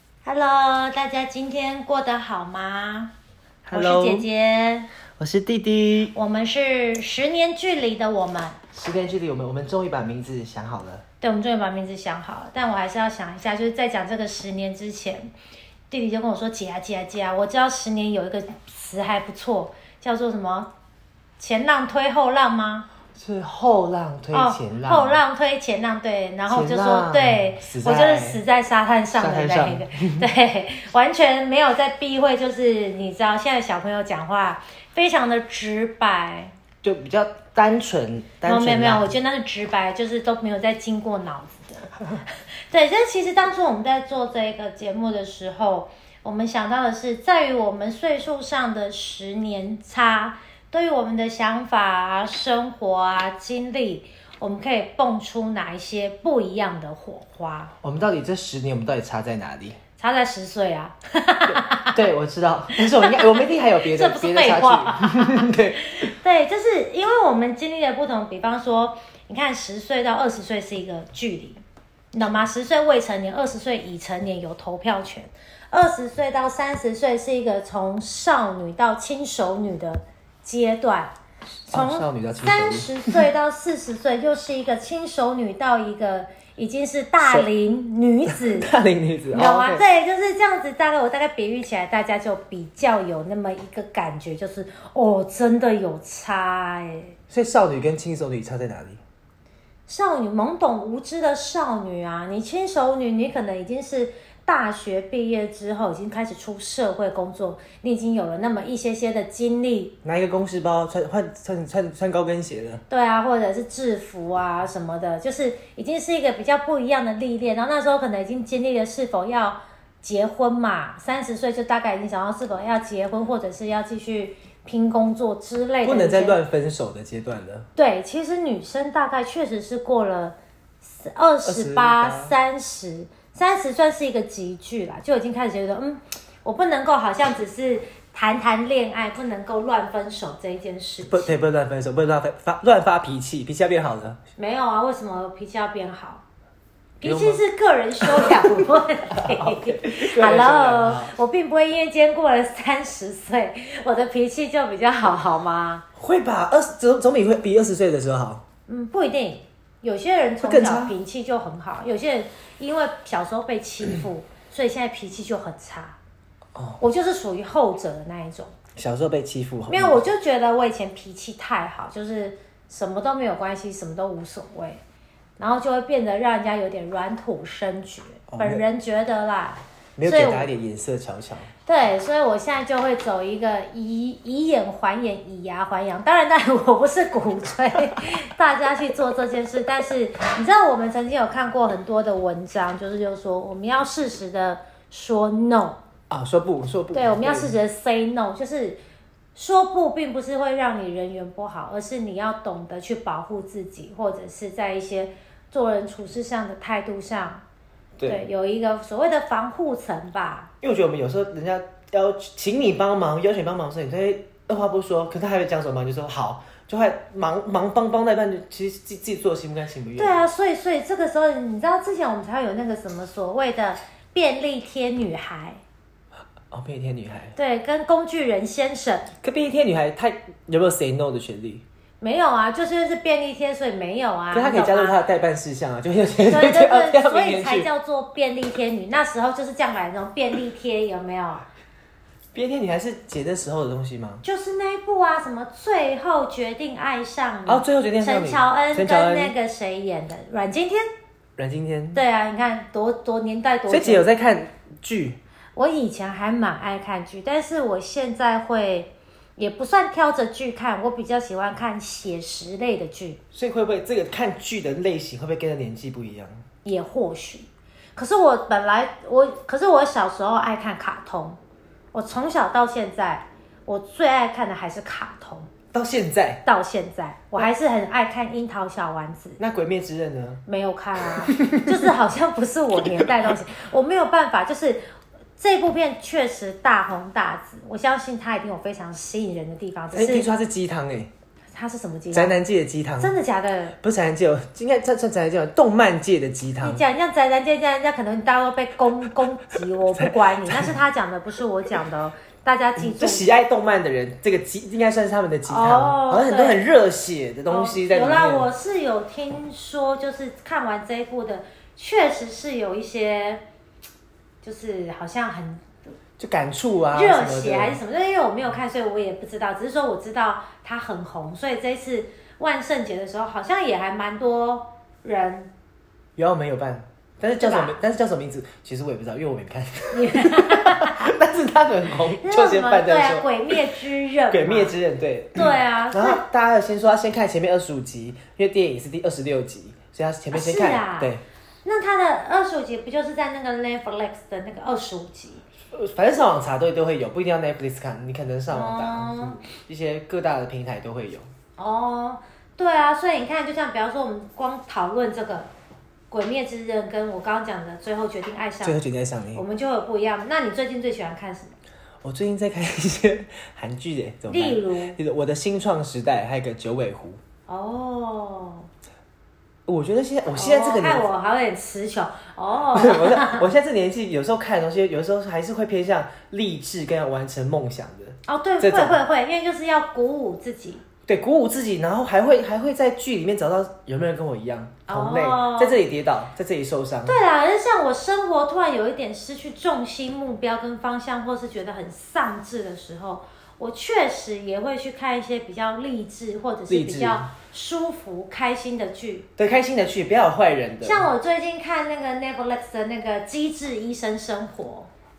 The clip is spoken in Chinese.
Hello，大家今天过得好吗 Hello 我是姐姐，我是弟弟。我们是十年距离的我们。十年距离，我们我们终于把名字想好了。对，我们终于把名字想好了，但我还是要想一下，就是在讲这个十年之前，弟弟就跟我说：“姐啊姐啊姐啊，我知道十年有一个词还不错，叫做什么？前浪推后浪吗？是后浪推前浪，哦，后浪推前浪，对。然后我就前说浪，对死在我就是死在沙滩上的那沙一滩个， 对，完全没有在避讳，就是你知道现在小朋友讲话非常的直白，就比较单纯，没单有纯没有没有，浪我觉得那是直白，就是都没有在经过脑子的。 对，但其实当初我们在做这个节目的时候，我们想到的是，在于我们岁数上的十年差，对于我们的想法啊、生活啊、经历，我们可以蹦出哪一些不一样的火花？我们到底这十年，我们到底差在哪里？ 差在十岁啊，对，我知道，但是我们应该，我们一定还有别的 这不是别的废话差距。 对，对，就是因为我们经历的不同，比方说，你看十岁到二十岁是一个距离，你懂吗？十岁未成年，二十岁已成年有投票权，二十岁到三十岁是一个从少女到轻熟女的阶段， 从哦少女到轻熟三女十岁到四十岁又是一个轻熟女到一个已经是大龄女子。大龄女子，有啊，哦，OK 对，就是这样子。大概我大概比喻起来，大家就比较有那么一个感觉，就是哦，真的有差哎、所以少女跟轻熟女差在哪里？少女懵懂无知的少女啊，你轻熟女，你可能已经是大学毕业之后，已经开始出社会工作，你已经有了那么一些些的经历，拿一个公事包，穿换穿穿穿高跟鞋的，对啊，或者是制服啊什么的，就是已经是一个比较不一样的历练。然后那时候可能已经经历了是否要结婚嘛，三十岁就大概已经想到是否要结婚，或者是要继续拼工作之类的一些。不能再乱分手的阶段了。对，其实女生大概确实是过了二十八、三十，三十算是一个集聚啦，就已经开始觉得，嗯，我不能够好像只是谈谈恋爱，不能够乱分手这一件事不，情。对，不能乱分手，不能乱发发乱发脾气，脾气要变好了。没有啊，为什么脾气要变好？脾不用吗。气是个人修养的问 题个人修养 Hello，好我并不会因为今天过了三十岁， 我的脾气就比较好，好吗？会吧，二十总总比会比二十岁的时候好。嗯，不一定。有些人从会更小差脾气就很好，有些人因为小时候被欺负，所以现在脾气就很差。哦我就是属于后者的那一种。小时候被欺负，好吗没有，我就觉得我以前脾气太好，就是什么都没有关系，什么都无所谓，然后就会变得让人家有点软土生绝。哦本人觉得啦，没有所以给我大家一点颜色瞧瞧。对，所以我现在就会走一个以以眼还眼，以牙还牙。当然，当然我不是鼓吹 大家去做这件事，但是你知道，我们曾经有看过很多的文章，就是就是说我们要适时的说 no，啊，说不，说不。对，我们要适时的 say no，就是说不，并不是会让你人缘不好，而是你要懂得去保护自己，或者是在一些做人处事上的态度上，对，对，有一个所谓的防护层吧。因为我觉得我们有时候人家要请你帮忙，邀请你帮忙的时候，你都会二话不说，可是他还没讲什么，你就说好，就会忙忙帮帮那一半，就其实自己自己做的心不甘情不愿。对啊，所以所以这个时候，你知道之前我们才会有那个什么所谓的便利贴女孩，哦，便利贴女孩，对，跟工具人先生可便利贴女孩她有没有 say no 的权利？没有啊，就是是便利贴，所以没有啊，可是她可以你懂加入吗她的代办事项啊，就有些对 对要对，要所明以年才去。叫做便利贴女。那时候就是这样来的，那种便利贴有没有？便利贴女孩是姐那时候的东西吗？就是那一部啊，什么最后决定爱上你，哦，最后决定是嗯陈乔恩跟陈乔那恩，个谁演的阮经天。阮经天。对啊，你看多多年代多久。所以姐有在看剧，我以前还蛮爱看剧，但是我现在会也不算挑着剧看，我比较喜欢看写实类的剧，所以会不会这个看剧的类型会不会跟着年纪不一样？也或许。可是我本来我，可是我小时候爱看卡通，我从小到现在，我最爱看的还是卡通。到现在，到现在，我还是很爱看《樱桃小丸子》，那《鬼灭之刃》呢？没有看啊， 就是好像不是我年代的东西， 我没有办法，就是这部片确实大红大紫，我相信它一定有非常吸引人的地方，哎、只听是说它是鸡汤哎，它是什么鸡宅汤？男界的鸡汤，真的假的？不是宅男界，哦应该算算宅男界吧，哦动漫界的鸡汤你。讲像宅男界这样，人家可能大家都被 攻攻击，我不管你，那是他讲的，不是我讲的哦，大家记住就。喜爱动漫的人，这个鸡应该算是他们的鸡汤，哦好像很多很热血的东西在里有面。啦，我是有听说，就是看完这一部的，确实是有一些，就是好像很就感触啊，热血什么还的是什么，因为我没有看，所以我也不知道。只是说我知道它很红，所以这次万圣节的时候，好像也还蛮多人。有澳门有办，但是叫什么对名吧？但是叫什么名字？其实我也不知道，因为我没看。你 但是他很红，就那什先么办对再啊，说。鬼灭之刃嘛， 鬼灭之刃，对。对啊，然后那大家先说要先看前面二十五集，因为电影是第二十六集，所以他前面先看。啊是啊对，那它的二十五集不就是在那个 Netflix 的那个二十五集？呃反正上网查都都会有，不一定要 Netflix 看，你可能上网打、哦嗯一些各大的平台都会有。哦，对啊，所以你看，就像比方说我们光讨论这个《鬼灭之刃》，跟我刚刚讲的最后决定爱上最，后决定在上我映。们就会有不一样。那你最近最喜欢看什么？我最近在看一些韩剧耶，怎么办？例如，例如我的新创时代，还有一个九尾狐。哦，我觉得现在我现在这个哦年害 纪，我好有点词穷哦。我在我现在这年纪，有时候看的东西，有时候还是会偏向励志跟要完成梦想的。哦，对， 这会种会会，因为就是要鼓舞自己。对，鼓舞自己，然后还会还会在剧里面找到有没有人跟我一样同类，哦在这里跌倒，在这里受伤。对啦，就像我生活突然有一点失去重心、目标跟方向，或是觉得很丧志的时候，我确实也会去看一些比较励志或者是励比志较舒服、开心的剧。对，开心的去，不要有坏人的。像我最近看那个 Netflix 的那个《机智医生生活